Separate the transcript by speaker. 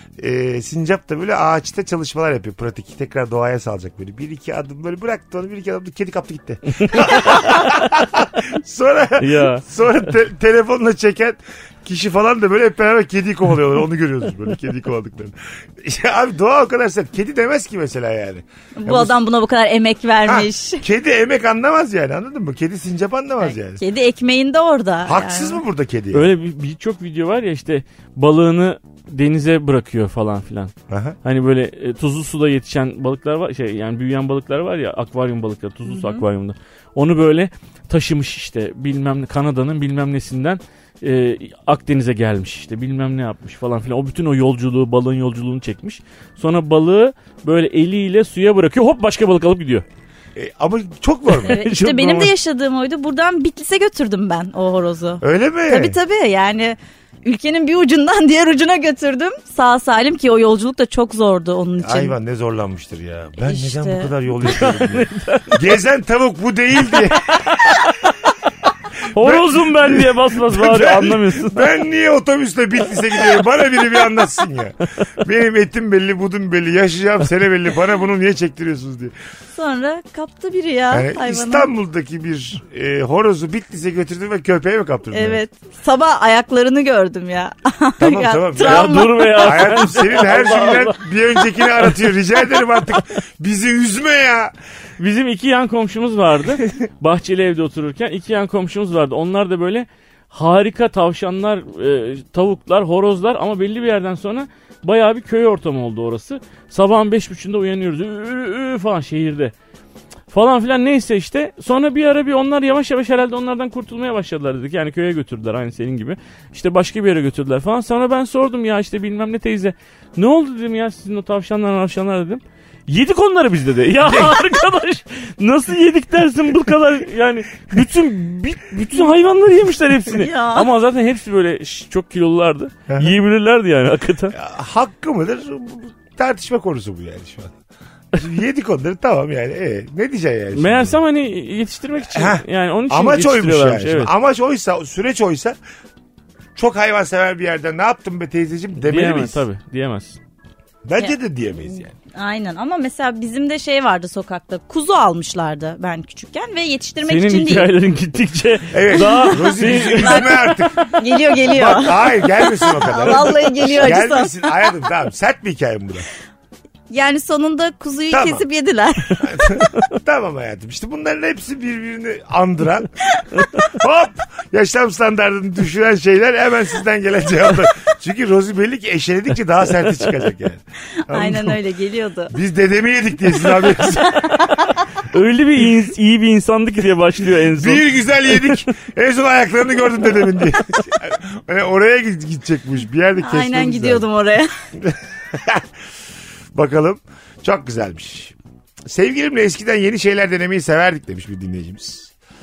Speaker 1: e, sincap da böyle ağaçta çalışmalar yapıyor. Pratik tekrar doğaya salacak böyle. Bir iki adım böyle bıraktı onu. Bir iki adım kedi kaptı gitti. sonra
Speaker 2: Ya.
Speaker 1: Sonra te- telefonla çeken kişi falan da böyle hep beraber kediyi kovalıyorlar. Onu görüyoruz böyle kediyi kovaladıklarını. Ya abi doğa o kadar sert. Kedi demez ki mesela yani.
Speaker 3: Bu
Speaker 1: Ya bu-
Speaker 3: adam buna bu kadar emek
Speaker 1: Ha,
Speaker 3: vermiş.
Speaker 1: kedi emek anlamaz yani anladın mı? Kedi sincap anlamaz yani.
Speaker 3: Kedi ekmeğinde orada.
Speaker 1: Haksız
Speaker 3: yani.
Speaker 1: mı burada kedi? yani?
Speaker 2: Öyle bir- birçok video var ya işte balığını denize bırakıyor falan filan.
Speaker 1: Aha.
Speaker 2: Hani böyle e, tuzlu suda yetişen balıklar var şey yani büyüyen balıklar var ya akvaryum balıkları tuzlu su akvaryumda. Onu böyle taşımış işte bilmem ne Kanada'nın bilmem nesinden e, Akdeniz'e gelmiş işte bilmem ne yapmış falan filan. O bütün o yolculuğu balığın yolculuğunu çekmiş. Sonra balığı böyle eliyle suya bırakıyor hop başka balık alıp gidiyor.
Speaker 1: E, ama çok var mı?
Speaker 3: Evet, işte
Speaker 2: Çok
Speaker 3: benim de
Speaker 2: normal.
Speaker 3: yaşadığım oydu. Buradan Bitlis'e götürdüm ben o horozu.
Speaker 1: Öyle mi?
Speaker 3: Tabii tabii yani ülkenin bir ucundan diğer ucuna götürdüm. Sağ salim ki o yolculuk da çok zordu onun için.
Speaker 1: Hayvan ne zorlanmıştır ya. Ben
Speaker 3: İşte.
Speaker 1: neden bu kadar yol yapıyorum? ya? Gezen tavuk bu değil diye.
Speaker 2: Horozum ben diye bas bas bağırıyor anlamıyorsun.
Speaker 1: Ben niye otobüsle Bitlis'e gidiyorum? Bana biri bir anlatsın ya. Benim etim belli, budum belli, yaşayacağım sene belli. Bana bunu niye çektiriyorsunuz diye.
Speaker 3: Sonra kaptı biri ya
Speaker 1: Yani
Speaker 3: hayvanı.
Speaker 1: İstanbul'daki bir e, horozu Bitlis'e götürdün ve köpeğe mi kaptırdın?
Speaker 3: Evet. Sabah ayaklarını gördüm ya.
Speaker 1: Tamam,
Speaker 3: Ya,
Speaker 1: tamam.
Speaker 2: Ya
Speaker 3: Travma.
Speaker 2: dur be ya.
Speaker 1: Hayatım senin her cümlen bir öncekini aratıyor. Rica ederim artık bizi üzme ya.
Speaker 2: Bizim iki yan komşumuz vardı. Bahçeli evde otururken iki yan komşumuz vardı. Onlar da böyle harika tavşanlar, e, tavuklar, horozlar ama belli bir yerden sonra bayağı bir köy ortamı oldu orası. Sabahın beş buçuğunda uyanıyoruz. Ü, ü, ü falan şehirde. Falan filan neyse işte. Sonra bir ara bir onlar yavaş yavaş herhalde onlardan kurtulmaya başladılar dedik. Yani köye götürdüler aynı senin gibi. İşte başka bir yere götürdüler falan. Sonra ben sordum ya işte bilmem ne teyze. Ne oldu dedim ya sizin o tavşanlar tavşanlar dedim. Yedik onları biz dedi. Ya arkadaş nasıl yedik dersin bu kadar yani bütün bi- bütün hayvanları yemişler hepsini.
Speaker 3: Ya.
Speaker 2: Ama zaten hepsi böyle ş- çok kilolulardı.
Speaker 1: hı.
Speaker 2: Yiyebilirlerdi yani hakikaten.
Speaker 1: Hakkı mıdır? Bu- bu Tartışma konusu bu yani şu an. Şimdi yedik onları tamam yani. E, ne diyeceksin yani? şimdi?
Speaker 2: Meğersem hani yetiştirmek için
Speaker 1: Heh.
Speaker 2: yani onun için
Speaker 1: Amaç oymuş yani.
Speaker 2: yetiştiriyorlarmış.
Speaker 1: Şimdi
Speaker 2: Evet.
Speaker 1: Amaç oysa, süreç oysa çok hayvansever bir yerden ne yaptın be teyzeciğim demeli
Speaker 2: Diyemez
Speaker 1: miyiz?
Speaker 2: tabii diyemez.
Speaker 1: Bence de diyemeyiz yani.
Speaker 3: Aynen ama mesela bizim de şey vardı sokakta. Kuzu almışlardı ben küçükken ve yetiştirmek
Speaker 2: Senin
Speaker 3: için değil.
Speaker 2: hikayelerin gittikçe
Speaker 1: Evet.
Speaker 2: daha
Speaker 1: Rozi bizi
Speaker 2: Senin-
Speaker 1: üzme artık.
Speaker 3: Geliyor geliyor.
Speaker 1: Bak hayır gelmesin o kadar.
Speaker 3: Vallahi geliyor acısı.
Speaker 1: gelmesin hayatım tamam sert bir hikaye bu da.
Speaker 3: Yani sonunda kuzuyu
Speaker 1: Tamam.
Speaker 3: kesip yediler.
Speaker 1: Tamam hayatım işte bunların hepsi birbirini andıran hop yaşam standartını düşüren şeyler hemen sizden gelen cevaplar. Çünkü Rozi belli ki eşeledikçe daha serti çıkacak yani.
Speaker 3: Aynen öyle geliyordu.
Speaker 1: Biz dedemi yedik diye sizin haberiniz yok.
Speaker 2: öyle bir in- iyi bir insandı ki diye başlıyor en son.
Speaker 1: Bir güzel yedik. En son ayaklarını gördüm dedemin diye. Yani oraya gid- gidecek bu iş. Bir yerde kesmemiz
Speaker 3: Aynen
Speaker 1: lazım.
Speaker 3: gidiyordum oraya.
Speaker 1: Bakalım. Çok güzelmiş. Sevgilimle eskiden yeni şeyler denemeyi severdik demiş bir dinleyicimiz.